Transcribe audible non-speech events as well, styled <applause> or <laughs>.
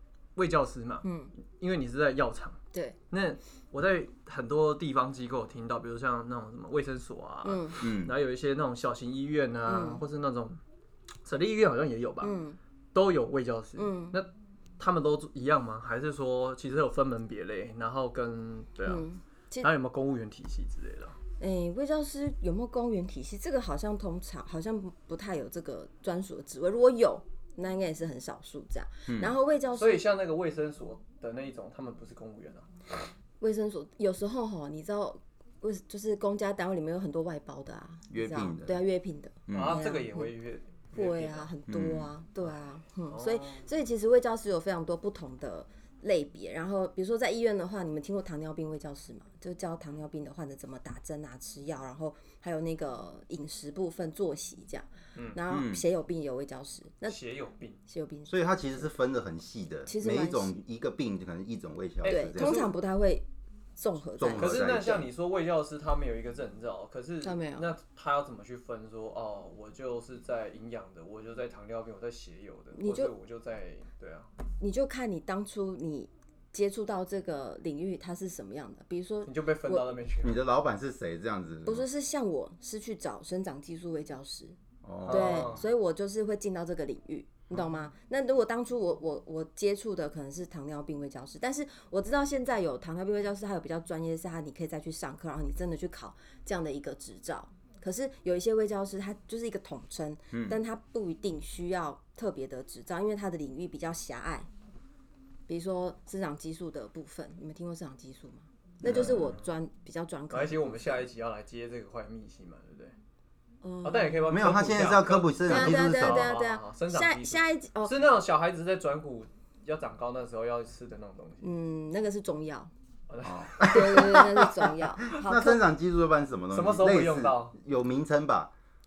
魏教师嘛，嗯，因为你是在药厂。对，那我在很多地方机构有听到，比如像那种什么卫生所啊，嗯嗯，然后有一些那种小型医院啊，嗯或是那种省立医院好像也有吧，嗯都有卫教师。嗯那他们都一样吗？还是说其实有分门别类，然后跟对啊，嗯。其嗯然后有没有公务员体系之类的？诶，卫教师有没有公务员体系？这个好像通常好像不不太有这个专属的职位，如果有，那应该也是很少数这样。然后卫教师所以像那个卫生所的那一种，他们不是公务员啊。卫生所有时候吼，你知道，卫就是公家单位里面有很多外包的啊，你知约道聘的对啊，月聘的，啊，嗯这个也会越会啊，，很嗯多啊，对啊，嗯，哦所以所以其实卫教师有非常多不同的类别，然后比如说在医院的话，你们听过糖尿病卫教师嘛？就教糖尿病的患者怎么打针啊、吃药，然后还有那个饮食部分、作息这样，嗯然后血友病也有卫教师，那血有病。血友病所以它其实是分的很细的，其实每蛮一种一个病可能一种胃消食对，这样通。常不太会综合在综一合可起，是那像你说卫教师，他们有一个证照，可是他没有那他要怎么去分说？哦，我就是在营养的，我就在糖尿病，我在血友的，你就或者我就在对啊，你就看你当初你接触到这个领域它是什么样的，比如说嗯你就被分到那边去。你的老板是谁？这样子不是是像我是去找生长激素卫教师，哦，哦对，所以我就是会进到这个领域，你懂吗？那如果当初我我我接触的可能是糖尿病卫教师，但是我知道现在有糖尿病卫教师，还有比较专业是他你可以再去上课，然后你真的去考这样的一个执照。可是有一些卫教师，他就是一个统称，嗯但他不一定需要特别的执照，因为他的领域比较狭隘。比如说生长激素的部分，你们听过生长激素吗？那就是嗯我专比较专科的而部且分。我们下一集要来接这个坏秘辛嘛，对不对？嗯哦，但也可以帮没有，他现在是要科普生对啊长激对素啊是对啊什对么？啊对好哦好啊好，生长下激素下一集哦，是那种小孩子在转骨要长高那时候要吃的那种东西。嗯，那个是中药，哦对对对，那是 <laughs> 中药。好，那科生长激素一般是什么东西？什么时候会类似用到？有名称吧？